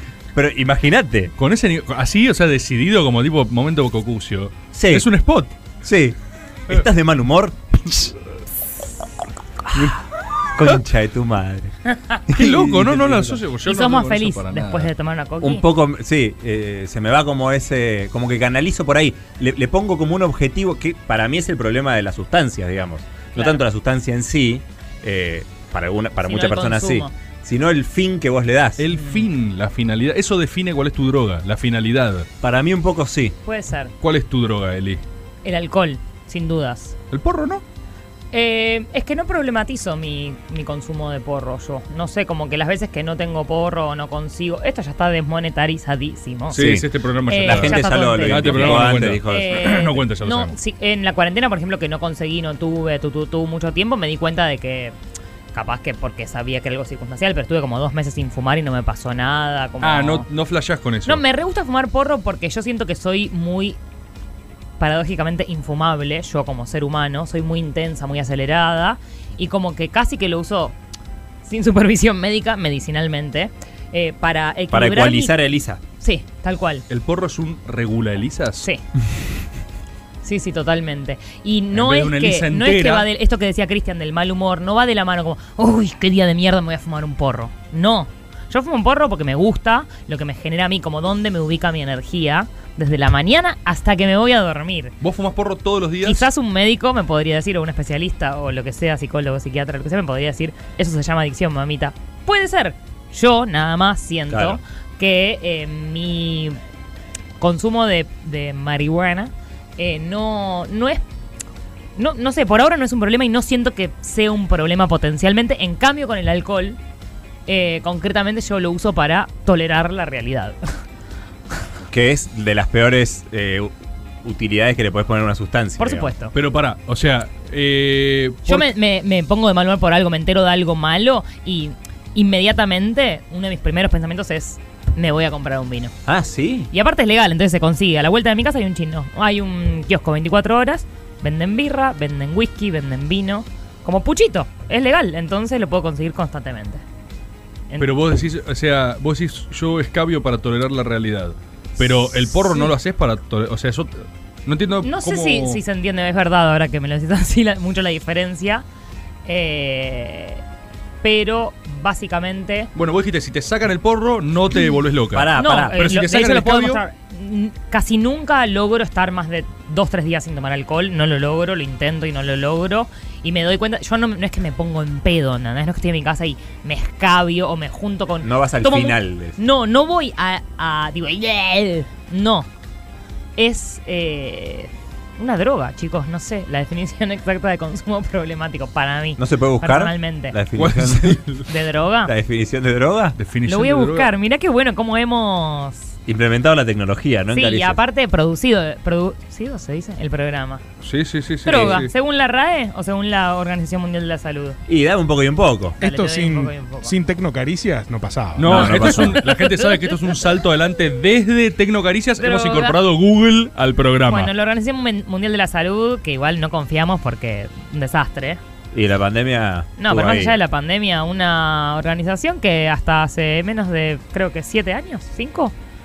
Pero imagínate. Con ese ni- así, o sea, decidido como tipo momento cocucio. Sí. Es un spot. Sí. ¿Estás de mal humor? Concha de tu madre. Qué loco, no, no lo asocio. Pues yo y no sos más tengo eso feliz para nada. después de tomar una coca. Un poco, sí, eh, se me va como ese, como que canalizo por ahí. Le, le pongo como un objetivo que para mí es el problema de las sustancias, digamos. No Claro. tanto la sustancia en sí, eh, para, alguna- para Sino muchas el personas sí, consumo. sino el fin que vos le das. El fin, la finalidad. Eso define cuál es tu droga, la finalidad. Para mí un poco sí. Puede ser. ¿Cuál es tu droga, Eli? El alcohol, sin dudas. ¿El porro no? Eh, es que no problematizo mi, mi consumo de porro yo. No sé, como que las veces que no tengo porro o no consigo. Esto ya está desmonetarizadísimo. Sí. es este programa Eh, ya está. La ya gente está ya todo lo, lo entendido. Ah, este programa no identificó antes, dijo cuenta. eso. Eh, No cuenta, ya lo no, sabemos. sí, en la cuarentena, por ejemplo, que no conseguí, no tuve, tu, tu, tu, mucho tiempo, me di cuenta de que capaz que porque sabía que era algo circunstancial, pero estuve como dos meses sin fumar y no me pasó nada. Como... Ah, no, no flashás con eso. No, me re gusta fumar porro porque yo siento que soy muy paradójicamente infumable, yo como ser humano, soy muy intensa, muy acelerada y como que casi que lo uso sin supervisión médica, medicinalmente, eh, para equilibrar Para mi- ecualizar a Elisa. Sí, tal cual. ¿El porro es un regula Elisas? Sí. Sí, sí, totalmente. Y no vez de es, una que, Elisa no es que entera. va del, esto que decía Cristian del mal humor, no va de la mano como, uy, qué día de mierda me voy a fumar un porro. No. Yo fumo un porro porque me gusta, lo que me genera a mí, como dónde me ubica mi energía, desde la mañana hasta que me voy a dormir. ¿Vos fumás porro todos los días? Quizás un médico me podría decir, o un especialista, o lo que sea, psicólogo, psiquiatra, lo que sea, me podría decir, eso se llama adicción, mamita. Puede ser. Yo nada más siento Claro. que eh, mi consumo de, de marihuana eh, no, no es... No, no sé, por ahora no es un problema y no siento que sea un problema potencialmente. En cambio, con el alcohol, eh, concretamente yo lo uso para tolerar la realidad. Que es de las peores eh, utilidades que le podés poner a una sustancia. Por digamos. supuesto. Pero pará, o sea, eh, Yo por- me, me- me pongo de mal humor por algo, me entero de algo malo y inmediatamente uno de mis primeros pensamientos es me voy a comprar un vino. Ah, sí. Y aparte es legal, entonces se consigue. A la vuelta de mi casa hay un chino, hay un kiosco 24 horas, venden birra, venden whisky, venden vino, como puchito, es legal, entonces lo puedo conseguir constantemente. En- pero vos decís, o sea, vos decís yo escabio para tolerar la realidad. Pero el porro no lo haces para tolerar, o sea, eso no entiendo no sé cómo- si, si se entiende, es verdad ahora que me lo decís así la- mucho la diferencia, Eh, pero básicamente... Bueno, vos dijiste si te sacan el porro no te volvés loca. Pará, No, pará. eh, Ah, Pero si lo- te de sacan hecho el lo puedo escabio- mostrar. N- Casi nunca logro estar más de dos, tres días sin tomar alcohol. No lo logro, lo intento y no lo logro. Y me doy cuenta, yo no, no es que me pongo en pedo, nada. No es que estoy en mi casa y me escabio o me junto con. No vas al tomo mu- final de- No, no voy a. a- digo, "Yeah". no. Es. eh, una droga, chicos. No sé la definición exacta de consumo problemático para mí. ¿No se puede buscar? Personalmente. La ¿Cuál es definición, el- ¿De droga? la definición de droga. definición Lo voy a de droga? buscar. Mirá qué bueno cómo hemos. Implementado la tecnología, ¿no? En Sí, y Caricias. aparte producido, producido se dice el programa. Sí, sí, sí, sí. Droga, sí. según la RAE o según la Organización Mundial de la Salud. Y dame un poco y un poco. Dale, Esto te doy un sin, poco y un poco. sin tecnocaricias no pasaba. No, No, no esto es pasó. un- la gente sabe que esto es un salto adelante desde Tecnocaricias. Hemos Droga. incorporado Google al programa. Bueno, la Organización Mun- Mundial de la Salud, que igual no confiamos porque un desastre. ¿eh? Y la pandemia. No, estuvo pero más ahí. allá de la pandemia, una organización que hasta hace menos de, creo que siete años, cinco,